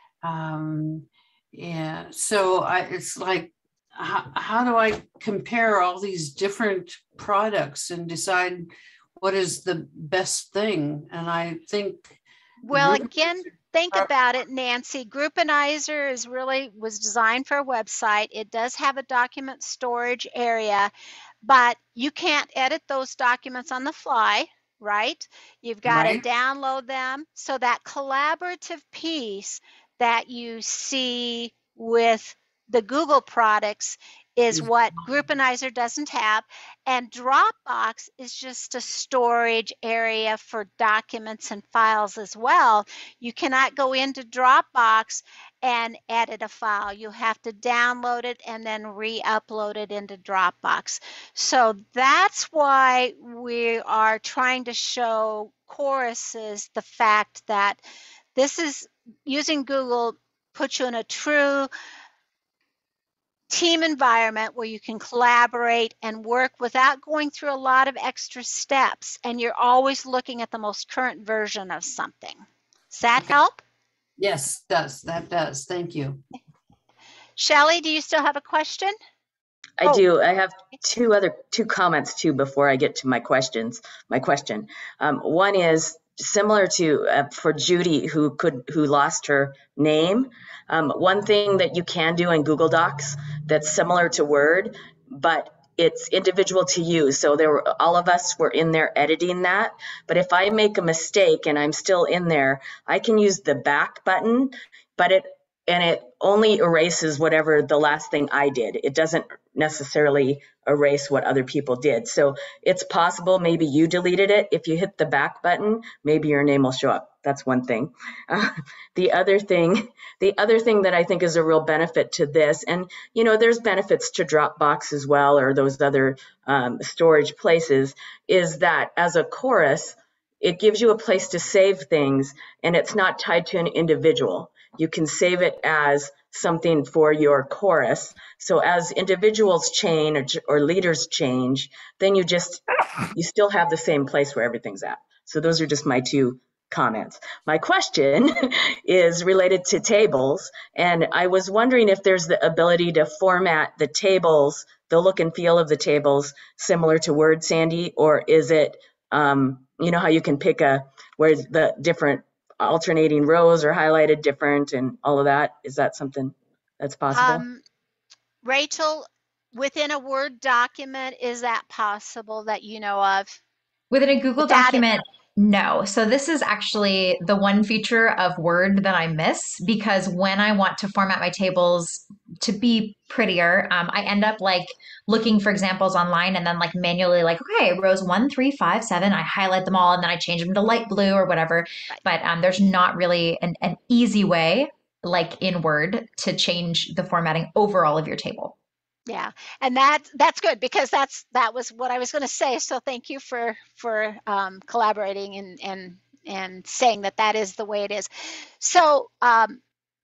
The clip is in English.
Um, yeah, so I, it's like, how, how do I compare all these different products and decide what is the best thing? And I think. Well, again, think uh, about it, Nancy. Groupanizer is really was designed for a website. It does have a document storage area, but you can't edit those documents on the fly, right? You've got Right. to download them. So that collaborative piece that you see with the Google products is Is what Groupanizer doesn't have. And Dropbox is just a storage area for documents and files as well. You cannot go into Dropbox and edit a file. You have to download it and then re upload it into Dropbox. So that's why we are trying to show choruses the fact that this is using Google puts you in a true team environment where you can collaborate and work without going through a lot of extra steps and you're always looking at the most current version of something. Does that help? Yes, does, that does. Thank you. Shelley, do you still have a question? I Oh. do. I have two other two comments too before I get to my questions. My question. Um, one is similar to uh, for Judy who could who lost her name. Um, one thing that you can do in Google Docs that's similar to Word, but it's individual to you. So there were all of us were in there editing that. But if I make a mistake and I'm still in there, I can use the back button, but it and it only erases whatever the last thing I did. It doesn't necessarily erase what other people did. So it's possible maybe you deleted it. If you hit the back button, maybe your name will show up. That's one thing. Uh, the other thing, the other thing that I think is a real benefit to this, and you know, there's benefits to Dropbox as well, or those other um, storage places, is that as a chorus, it gives you a place to save things, and it's not tied to an individual. You can save it as something for your chorus. So as individuals change or, or leaders change, then you just you still have the same place where everything's at. So those are just my two comments. My question is related to tables, and I was wondering if there's the ability to format the tables, the look and feel of the tables, similar to Word, Sandy, or is it, um, you know, how you can pick a where the different alternating rows are highlighted different and all of that? Is that something that's possible? Um, Rachel, within a Word document, is that possible that you know of? Within a Google Without it- document, no. So this is actually the one feature of Word that I miss because when I want to format my tables to be prettier, um, I end up like looking for examples online and then like manually like, okay, rows one, three, five, seven, I highlight them all and then I change them to light blue or whatever. But um, there's not really an, an easy way like in Word to change the formatting overall of your table. Yeah, and that that's good because that's that was what I was going to say. So thank you for for um, collaborating and and and saying that that is the way it is. So um,